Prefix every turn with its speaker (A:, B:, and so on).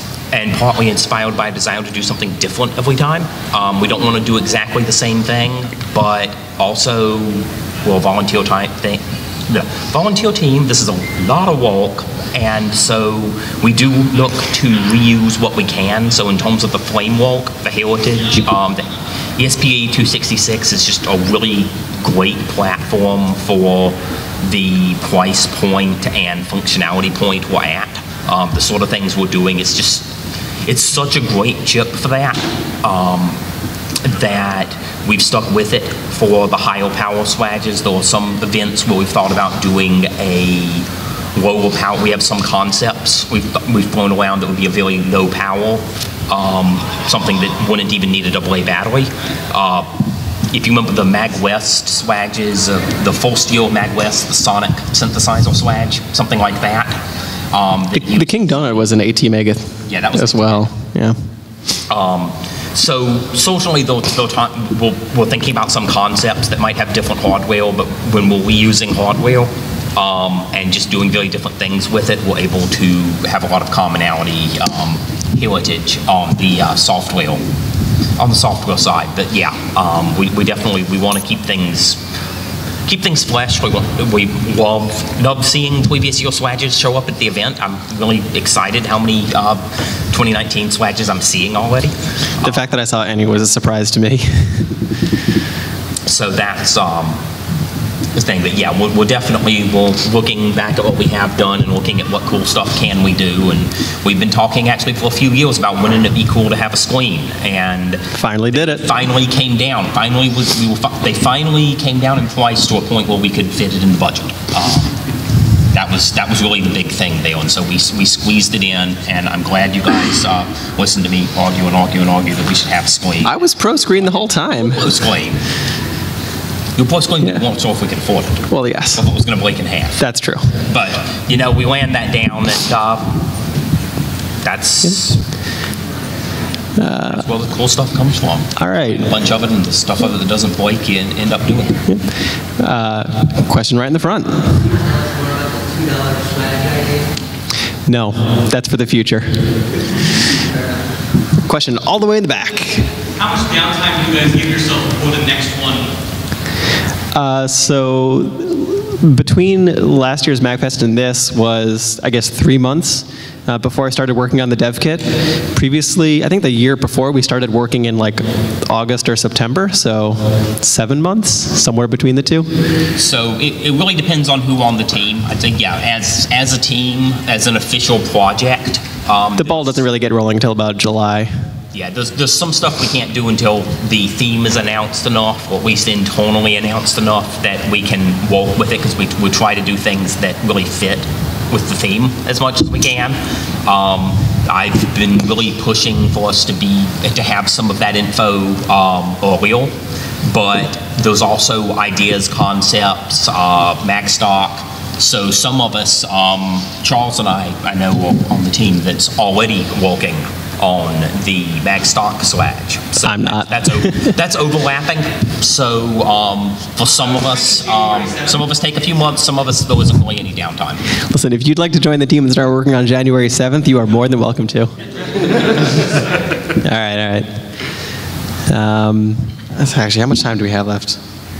A: and partly inspired by a desire to do something different every time. Um, we don't want to do exactly the same thing, but also a volunteer type thing. The volunteer team. This is a lot of work, and so we do look to reuse what we can. So in terms of the framework, the heritage, um, the ESP8266 is just a really great platform for the price point and functionality point we're at. Um, the sort of things we're doing. It's just, it's such a great chip for that. Um, that we've stuck with it for the higher power Swadges. There are some events where we've thought about doing a lower power. We have some concepts we've, we've thrown around that would be a very low power, um, something that wouldn't even need a AA battery. Uh, if you remember the Mag West Swadges, uh, the full steel Mag West, the Sonic synthesizer Swadge, something like that. Um,
B: The, the King Donut was an ATmega
A: Yeah, that was
B: as well. Yeah.
A: um, so certainly they'll, they'll ta- we'll, we're thinking about some concepts that might have different hardware, but when we're reusing hardware um, and just doing very different things with it, we're able to have a lot of commonality um, heritage on the uh, software on the software side. But yeah, um, we, we definitely we want to keep things keep things fresh. We, we love love seeing previous year Swadges show up at the event. I'm really excited how many uh, 2019 Swadges I'm seeing already.
B: The fact that I saw any was a surprise to me.
A: So that's um, thing. But yeah, we're, we're definitely we're looking back at what we have done and looking at what cool stuff can we do. And we've been talking actually for a few years about wouldn't it be cool to have a screen. And
B: Finally did it.
A: finally came down. Finally, was, we were, fi- they finally came down in price to a point where we could fit it in the budget. Um, that was that was really the big thing there, and so we, we squeezed it in. And I'm glad you guys uh, listened to me argue and argue and argue that we should have a screen.
B: I was pro screen the whole time.
A: Blue screen. Your blue screen
B: Yeah.
A: won't show if we can afford it.
B: Well, yes,
A: If it was going to break in half.
B: that's true.
A: But, you know, we land that down and, uh, that's, that's where the cool stuff comes from.
B: All right.
A: A bunch of it and the stuff of it that doesn't break, you end up doing.
B: Uh, question right in the front. No, that's for the future. Question all the way in the back.
C: How much downtime do you guys give yourself before the next one?
B: Uh, so between last year's MagFest and this was, I guess, three months uh, before I started working on the dev kit. Previously, I think the year before, we started working in like August or September, so seven months, somewhere between the two.
A: So it, it really depends on who on the team. I think, yeah, as, as a team, as an official project. um,
B: The ball doesn't really get rolling until about July.
A: Yeah, there's, there's some stuff we can't do until the theme is announced enough, or at least internally announced enough that we can walk with it, because we, we try to do things that really fit with the theme as much as we can. Um, I've been really pushing for us to be, to have some of that info um, earlier, but there's also ideas, concepts, uh, Magstock, so some of us, um, Charles and I, I know on the team that's already working on the Magstock Swadge. So
B: I'm not.
A: That's that's overlapping. So um, for some of us, um, some of us take a few months. Some of us there isn't really any downtime.
B: Listen, if you'd like to join the team and start working on January 7th, you are more than welcome to. all right, all right. Um, that's actually, how much time do we have left?